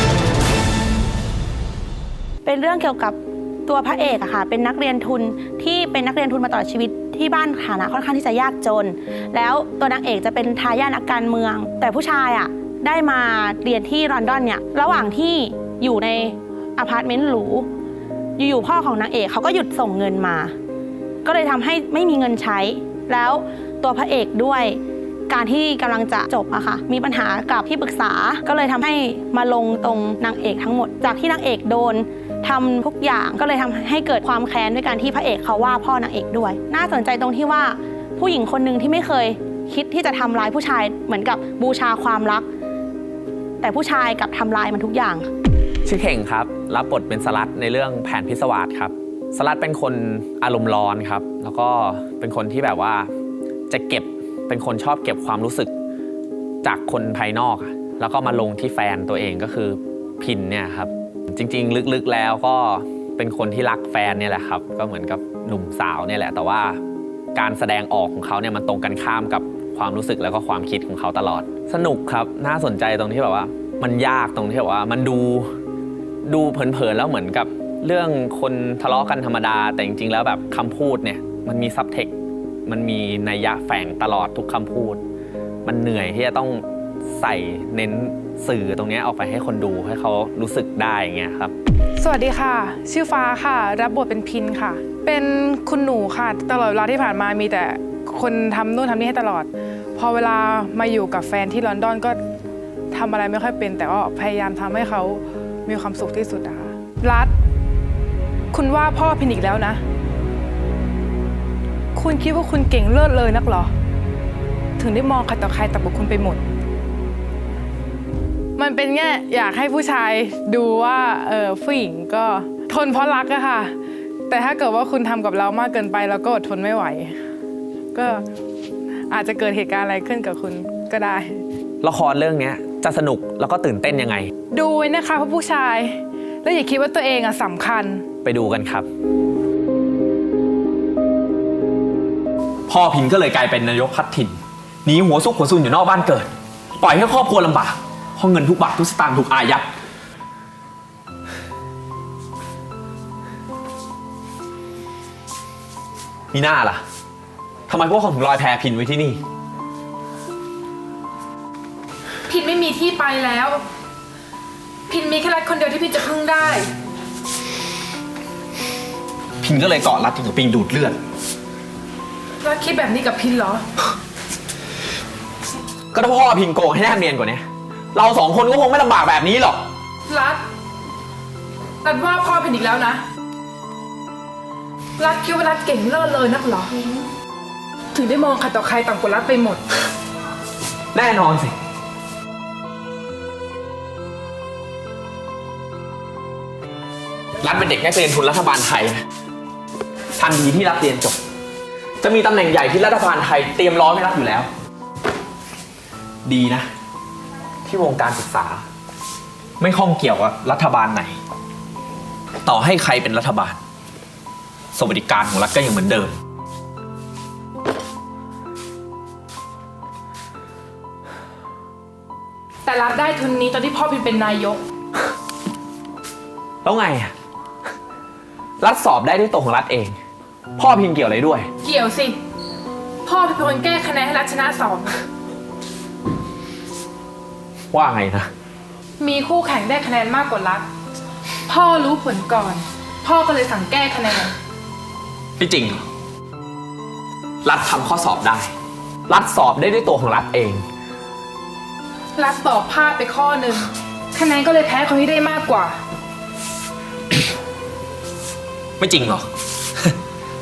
เป็นเรื่องเกี่ยวกับตัวพระเอกอะค่ะ เป็นนักเรียนทุนที่เป็นนักเรียนทุนมาตลอดชีวิตที่บ้านฐานะค่อนข้างที่จะยากจน แล้วตัวนางเอกจะเป็นทายาทนักการเมือง แต่ผู้ชายอะได้มาเรียนที่ลอนดอนเนี่ยระหว่างที่อยู่ในอพาร์ตเมนต์หรูอยู่ๆพ่อของนางเอกเขาก็หยุดส่งเงินมา ก็เลยทำให้ไม่มีเงินใช้ แล้วตัวพระเอกด้วย การที่กำลังจะจบอะค่ะ มีปัญหากับที่ปรึกษา ก็เลยทำให้มาลงตรงนางเอกทั้งหมด จากที่นางเอกโดนทำทุกอย่างก็เลยทำให้เกิดความแค้นด้วยการที่พระเอกเขาว่าพ่อนางเอกด้วย น่าสนใจตรงที่ว่าผู้หญิงคนหนึ่งที่ไม่เคยคิดที่จะทำร้ายผู้ชายเหมือนกับบูชาความรัก แต่ผู้ชายกลับทำลายมันทุกอย่าง ชื่อเข่งครับ รับบทเป็นสลัดในเรื่องแผนพิศวาสครับ สลัดเป็นคนอารมณ์ร้อนครับ แล้วก็เป็นคนที่แบบว่าจะเก็บเป็นคนชอบเก็บความรู้สึกจากคนภายนอก แล้วก็มาลงที่แฟนตัวเองก็คือพินเนี่ยครับ จริง ๆ ลึกๆแล้วก็เป็นคนที่รักแฟนเนี่ยแหละครับ ก็เหมือนกับหนุ่มสาวเนี่ยแหละ แต่ว่าการแสดงออกของเขาเนี่ยมันตรงกันข้ามกับความรู้สึกแล้วก็ความคิดของเขาตลอด สนุกครับน่าสนใจตรงที่แบบว่า มันยากตรงที่แบบว่ามันดูดูเผินๆแล้วเหมือนกับ เรื่องคนทะเลาะกันธรรมดา แต่จริงๆ แล้วแบบคำพูดเนี่ยมันมีซับเทคมันมีนัยยะแฝงตลอดทุกคำพูด มันเหนื่อยที่จะต้องใส่เน้นสื่อตรงนี้ออกไปให้คนดูให้เขารู้สึกได้อย่างเงี้ยครับ สวัสดีค่ะ ชื่อฟ้าค่ะ รับบทเป็นพินค่ะ เป็นคุณหนูค่ะ ตลอดเวลาที่ผ่านมามีแต่คนทำนู่นทำนี่ให้ตลอด พอเวลามาอยู่กับแฟนที่ลอนดอนก็ทำอะไรไม่ค่อยเป็น แต่ก็พยายามทำให้เขามีความสุขที่สุดนะคะรัฐ คุณว่าพ่อพินอีกแล้วนะ คุณคิดว่าคุณเก่งเลิศเลยนักเหรอ ถึงได้มองใครต่อใครตับบุคคุณไปหมด มันเป็นแง่อยากให้ผู้ชายดูว่าเออผู้หญิงก็ทนเพราะรักอะค่ะ แต่ถ้าเกิดว่าคุณทำกับเรามากเกินไปเราก็อดทนไม่ไหว ก็อาจจะเกิดเหตุการณ์อะไรขึ้นกับคุณก็ได้ ละครเรื่องเนี้ยจะสนุกแล้วก็ตื่นเต้นยังไง ดูไว้นะคะเพราะผู้ชาย แล้วอย่าคิดว่าตัวเองอะสำคัญ ไปดูกันครับ พ่อพินก็เลยกลายเป็นนายกพัดถิ่นหนีหัวซุกหัวซุนอยู่นอกบ้านเกิด ปล่อยให้ครอบครัวลำบากเพราะเงินทุกบาททุกสตางค์ถูกอายัดมีหน้าล่ะทำไมพวกเขาถึงลอยแพพินไว้ที่นี่ พินไม่มีที่ไปแล้ว พินมีแค่รัฐคนเดียวที่พินจะพึ่งได้พิ นก็เลยเกาะรัดถึงกับปิงดูดเลือดรัฐคิดแบบนี้กับพินเหรอ ก็ถ้าพ่อพินโกงให้แนบเนียนกว่านี้เราสองคนก็คงไม่ลำบากแบบนี้หรอก รัฐรัฐว่าพ่อพินอีกแล้วนะ รัฐคิดว่ารัฐเก่งเลิศเลยนักเหรอ ถึงได้มองใครต่อใครต่ำกว่ารัฐไปหมด แน่นอนสิ รัฐเป็นเด็กนักเรียนทุนรัฐบาลไทยนะ ทันทีที่รัฐเรียนจบ จะมีตำแหน่งใหญ่ที่รัฐบาลไทยเตรียมรอให้รัฐอยู่แล้ว ดีนะ ที่วงการศึกษา ไม่ข้องเกี่ยวกับรัฐบาลไหน ต่อให้ใครเป็นรัฐบาล สวัสดิการของรัฐก็ยังเหมือนเดิม แต่รัฐได้ทุนนี้ตอนที่พ่อพินเป็นนายก แล้วไงอะรัฐสอบได้ด้วยตัวของรัฐเอง พ่อพิมพ์เกี่ยวอะไรด้วย เกี่ยวสิ พ่อเป็นคนแก้คะแนนให้รัฐชนะสอบว่าไงนะ มีคู่แข่งได้คะแนนมากกว่ารัฐพ่อรู้ผลก่อน พ่อก็เลยสั่งแก้คะแนน ไม่จริงหรอกรัฐทำข้อสอบได้ รัฐสอบได้ด้วยตัวของรัฐเอง รัฐตอบพลาดไปข้อหนึ่ง คะแนนก็เลยแพ้คนที่ได้มากกว่า ไม่จริงหรอก